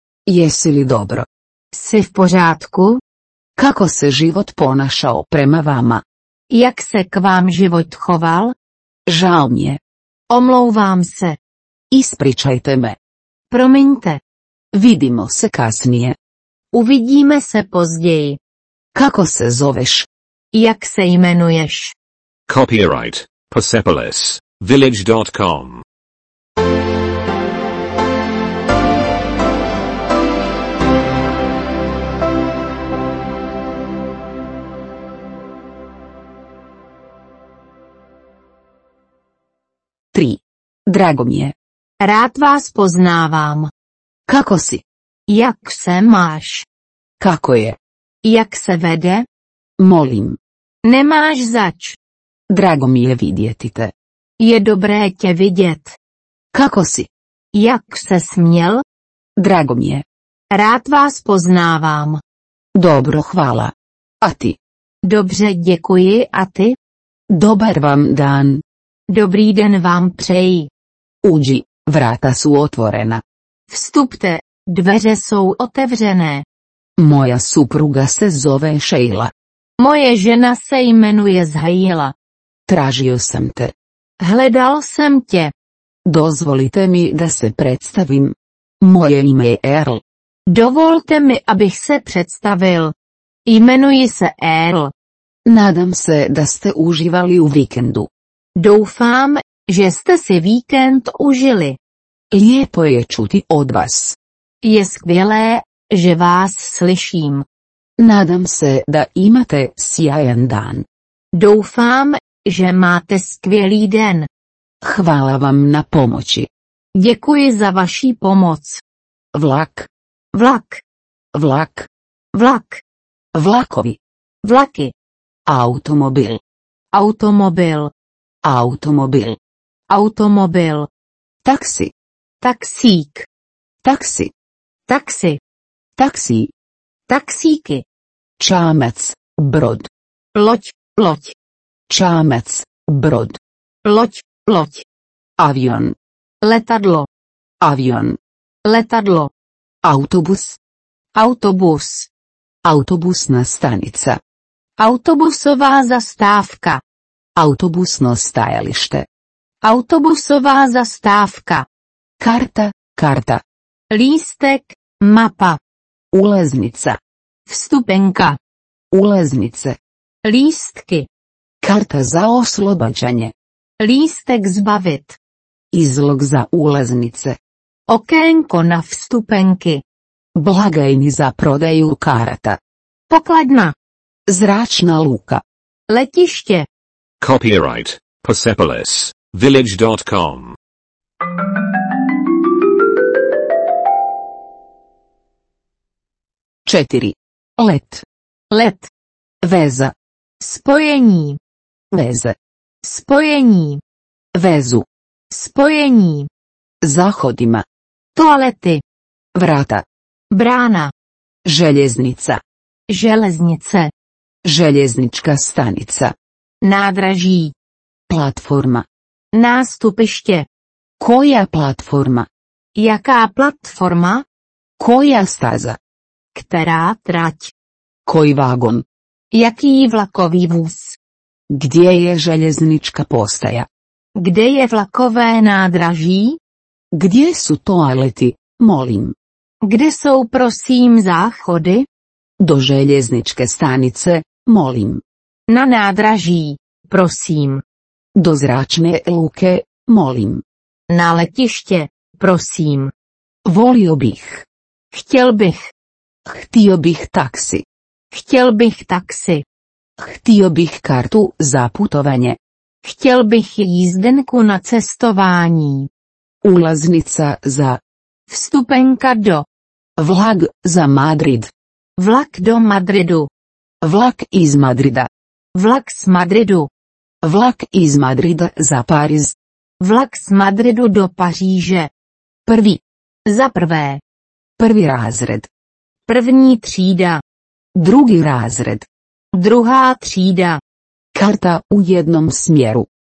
Jesi li dobro? Jsi v pořádku? Kako se život ponašao prema vama? Jak se k vám život choval? Žao mi je. Omlouvám se. Ispričajte me. Promiňte. Vidimo se kasnije. Uvidíme se později. Kako se zoveš? Jak se jmenuješ? Copyright Persepolis Village.com. Tri. Drago mi je. Rád vás poznávám. Kako si? Jak se máš? Kako je? Jak se vede? Molim. Nemáš zač. Drago mi je vidjeti te. Je dobré tě vidět. Kako si? Jak se směl? Drago mi je. Rád vás poznávám. Dobro, hvala. A ti? Dobře, děkuji a ty? Dobar vam dan. Dobrý den vám přeji. Uđi, vrata su otvorena. Vstupte, dveře jsou otevřené. Moja supruga se zove Sheila. Moje žena se jmenuje Zhajila. Tražio sam te. Hledal jsem tě. Dozvolite mi da se predstavim. Moje ime je Earl. Dovolte mi, abych se představil. Jmenuji se Earl. Nadam se da ste uživali u vikendu. Doufám, že jste si víkend užili. Lijepo je čuti od vas. Je skvělé, že vás slyším. Nadam se da imate sjajan dan. Doufám, že máte skvělý den. Hvala vam na pomoći. Děkuji za vaší pomoc. Vlak, Vlak, vlak, vlak, vlakovi, vlaky, automobil, automobil, automobil, automobil, taksi, taxík, taksi, taxi, taksi, taxíky, čamac, brod, loď, loď, čamac, brod, loď, loď, avion, letadlo, avion, letadlo, autobus, autobus, autobusna stanica, autobusová zastávka, autobusno stajalište, autobusová zastávka, karta, karta, lístek, mapa, ulaznica, vstupenka, ulaznice, lístky, karta za oslobađanje, lístek zbavit, izlog za ulaznice, okénko na vstupenky, blagajni za prodaju karata, pokladna, zračna luka, letiště, Copyright Persepolis Village.com. četiri, let, let, veza, spojení, veze, spojení, vezu, spojení, zahodima, toalety, vrata, brána, željeznica, železnice, željeznička stanica, nádraží, platforma, nástupiště, koja platforma, jaká platforma, koja staza, která trať, koji vagon, jaký vlakový vůz, gdje je željeznička postaja, kde je vlakové nádraží, gdje su toaleti, molim, kde jsou prosím záchody, do željezničke stanice, molim, na nádraží, prosím, do zračne luke, molim, na letiště, prosím, volio bih, chtěl bych, htio bih taksi, chtěl bych taxi, htio bih kartu za putovanje, chtěl bych jízdenku na cestování, ulaznica za vstupenka do, Vlag za Madrid. vlak do Madridu, Vlak iz Madrida. vlak z Madridu, Vlak iz Madrida za Pariz. vlak z Madridu do Paříže, Prvi, za prvé, prvi razred. první třída, Drugi razred. druhá třída, Karta u jednom smjeru.